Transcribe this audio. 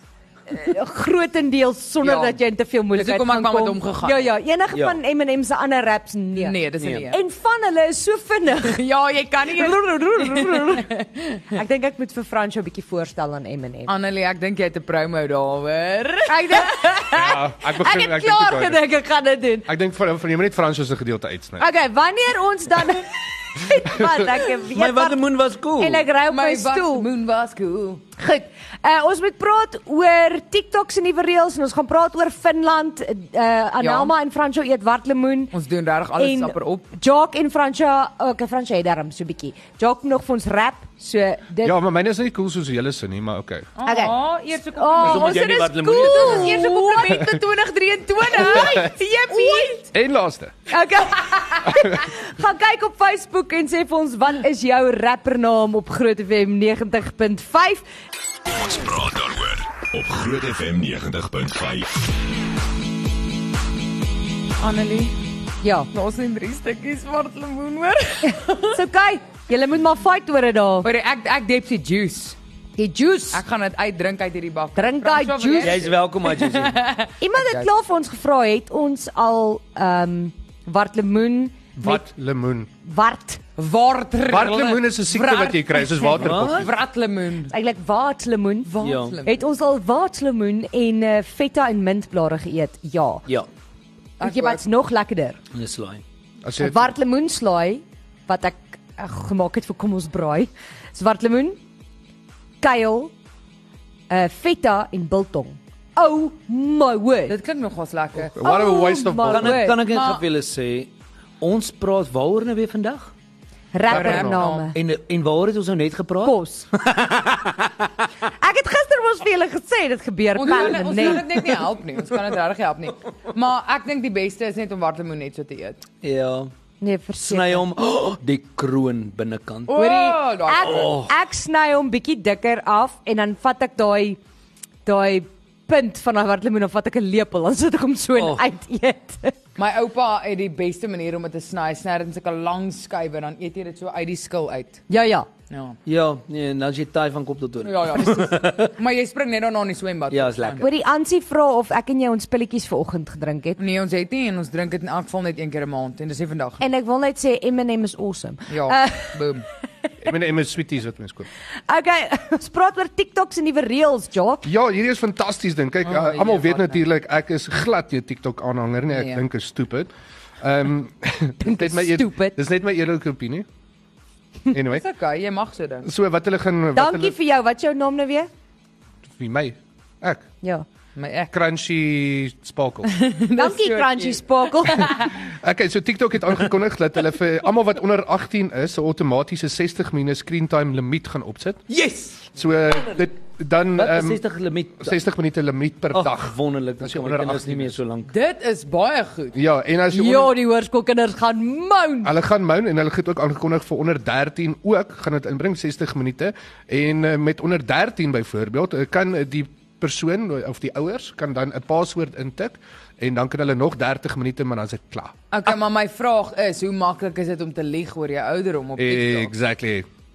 eh, grootendeels sonder Ja. ja. dat jy in te veel moeilikheid hoekom ek gaan maar met kom. hom gegaan Ja ja, enige ja. Ja. van Eminem se ander raps nee. Nee, dis nie. Nee. En van hulle is so vinnig. Ja, jy kan nie ek dink ek moet vir Fransjo 'n bietjie voorstel aan Eminem. Annelie, ek dink jy het 'n promo daaroor. Ek dink Ja, ek ek begin het ek dink klaar dit kan. gedink ek gaan dit doen. Ek dink van van jy moet net Frans se gedeelte uitsny. Okay, wanneer ons dan Wat ek weet Ja, My watermoon was cool. en ek ry op my stoel. moon was cool. Goed. Uh ons moet praat oor TikToks en die reels en ons gaan praat oor Finland. Uh Anelma ja. en Franco eet wartlemoen. Ons doen regtig alles En- sapper op. Jock en Franco, okay, Franco het darm so bietjie. Jock nog vir ons rap. So dit Ja, maar myne is nie cool soos julle se nie, maar okay. Okay. Oh, eers ek Oh, Hoekom het ons jy dit nie is wartlemoen cool. Dit gedoen is eers 'n kompliment vir 2023. Jippie. En laaste. Okay. Gaan kyk op Facebook en sê vir ons wat is jou rappernaam op Groot FM 90.5. Ons praat daaroor op Groot FM 90.5. Annelie, Ja, daar's net drie stukkies wartlemoen hoor. dis okay. Julle moet maar fight oor dit daar. Maar ek ek dep die juice. Die juice. Ek gaan dit uitdrink uit hierdie bak. Drink Franswa, daai wil juice. Ja, Jy's welkom, Adjie. Iemand het klaar vir ons gevra het ons al ehm um, Wart lemoen met Wat lemoen? wart. Water. Wart lemoen is 'n siekte wat jy kry, soos waterkoppie. Watlemoen. Eintlik waart lemoen. Ja. Het ons al waart lemoen en uh, feta en mintblare geëet? Ja. Ja, Weet jy wat's nog lekkerder? dis slaai. As 'n jy Wart lemoenslaai wat ek uh, gemaak het vir kom ons braai. Swart lemoen, kale, uh, feta en biltong. Oh my word. Dit klink nogals lekker. What a Oh waste of my bottle. Kan ek kan ek net Maar- gou vir julle sê ons praat waaroor nou weer vandag? Rappername. En en waaroor het ons nou net gepraat? Kos. ek het gister mos vir julle gesê dit gebeur Ons kan kan ons kan dit net. net nie help nie. Ons kan dit regtig help nie. Maar ek dink die beste is net om watlemoen net so te eet. Ja. Nee, Sny verseker. hom oh, Ja. die kroon binnekant. O, Hoorie, Oh, daar- ek ek sny hom bietjie dikker af en dan vat ek daai daai punt van daai wartlemoen of vat ek 'n lepel dan sit ek hom so in Oh. oh. uit eet. My oupa het die beste manier om dit te sny. Hy Sny dit in sulke lang skywe dan eet jy dit so uit die skil uit. ja ja. Ja. Ja, nee, nou as jy taai van kop tot toe. Ja ja, presies. maar jy spring net daarna in die swembad. Ja, is lekker. Hoor die Ansie vra of ek en jy ons pilletjies vanoggend gedrink het. Nee, ons het nie en ons drink dit in elk geval net een keer 'n maand en dis nie vandag. En ek wil net sê M&M is awesome. Ja, Uh, uh, boom. Ek meen emmer sweeties wat mens koop. okay, ons praat oor TikTok se nuwe reels, Job. Ja, hierdie is fantasties ding. Kyk, Oh, oh, jee, almal weet wat nou? natuurlik ek is glad nie 'n TikTok aanhanger nie. Nee. Ek nee. dink is stupid. Ehm um, Dink dit is my eer- stupid. dis net my eerlike opinie. Anyway, Dis okay, jy mag so dink. so wat hulle gaan wat Dankie hulle vir jou. Wat is jou naam nou weer? vir my. Ek Ja. Maar ek crunchy sparkle. Dankie so Crunchy cute. Sparkle. Okay, so TikTok het aangekondig dat hulle vir almal wat onder 18 is, 'n outomatiese 60 minute screen time limiet gaan opsit. Yes. So eh, dit dan Wat ehm um, um, 60 limiet. 60 minute limiet per dag. Ag, wonderlik. Dis jy kom onder ek ken ons 18 nie meer so lank. Dit is baie goed. Ja, en as jy onder- ja, die hoërskoolkinders gaan moun. Hulle gaan moun en hulle het ook aangekondig vir onder 13 ook gaan dit inbring 60 minute en eh, met onder 13 byvoorbeeld eh, kan eh, die persoon eh, of die ouers kan dan 'n paswoord intik en dan kan hulle nog 30 minute maar dan is dit klaar. Okay, maar my vraag is, hoe maklik is dit om te lieg oor jou ouderdom op TikTok? Exactly.